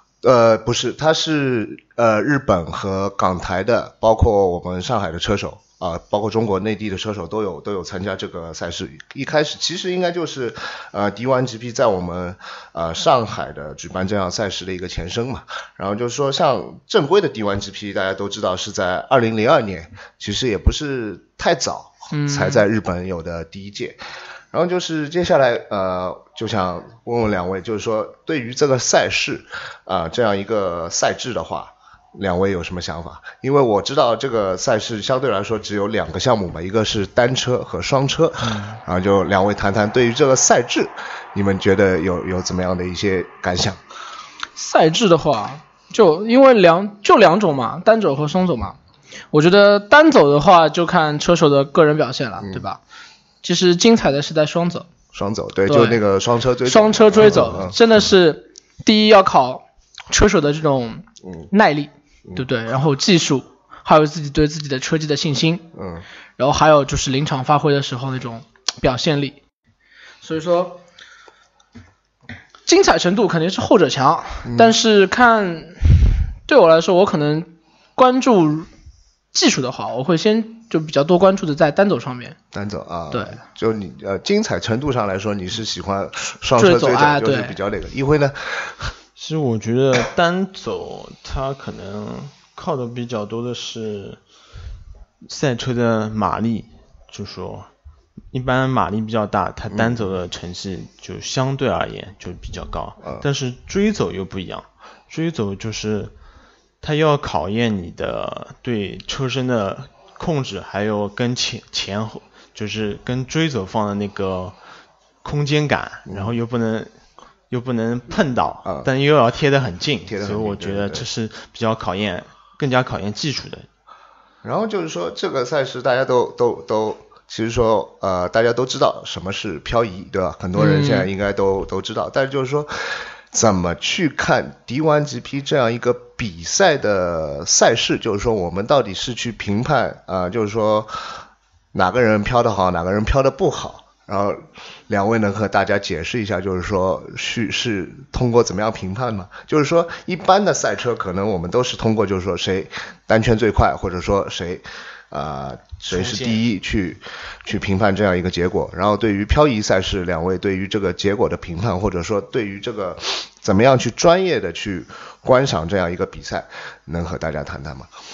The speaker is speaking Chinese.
呃，不是，他是呃日本和港台的，包括我们上海的车手啊、包括中国内地的车手都有都有参加这个赛事。一开始其实应该就是呃 D1GP 在我们呃上海的举办这样赛事的一个前身嘛。然后就是说，像正规的 D1GP，大家都知道是在二零零二年，其实也不是太早嗯才在日本有的第一届。然后就是接下来，呃，就想问问两位，就是说对于这个赛事，啊、这样一个赛制的话，两位有什么想法？因为我知道这个赛事相对来说只有两个项目嘛，一个是单车和双车，嗯然后就两位谈谈对于这个赛制，你们觉得有有怎么样的一些感想？赛制的话，就因为两就两种嘛，单走和双走嘛。我觉得单走的话，就看车手的个人表现了，嗯对吧？其实精彩的是在双走，双走，对，对就那个双车追双车嗯追嗯走嗯，真的是第一要考车手的这种嗯耐力，对不对？然后技术，还有自己对自己的车技的信心，嗯，然后还有就是临场发挥的时候那种表现力。所以说，精彩程度肯定是后者强，嗯但是看对我来说，我可能关注技术的话，我会先就比较多关注的在单走上面。单走啊，对，就你呃精彩程度上来说，你是喜欢双车追走追啊就是对比较那个。一辉呢，其实我觉得单走它可能靠的比较多的是赛车的马力，就说一般马力比较大，它单走的成绩就相对而言就比较高。嗯但是追走又不一样，追走就是它要考验你的对车身的控制，还有跟前前后就是跟追走方的那个空间感，嗯然后又不能。又不能碰到，啊但又要贴得很近，贴得很所以近我对觉得对这是比较考验，更加考验技术的。然后就是说，这个赛事大家都都都，其实说呃，大家都知道什么是漂移，对吧？很多人现在应该都、都知道，但是就是说，怎么去看 D1GP 这样一个比赛的赛事，就是说我们到底是去评判啊、呃就是说哪个人飘的好，哪个人飘的不好。然后两位能和大家解释一下，就是说是是通过怎么样评判吗？就是说一般的赛车，可能我们都是通过就是说谁单圈最快，或者说谁啊、呃谁是冲线第一去去评判这样一个结果。然后对于漂移赛事，两位对于这个结果的评判，或者说对于这个怎么样去专业的去观赏这样一个比赛，能和大家谈谈吗？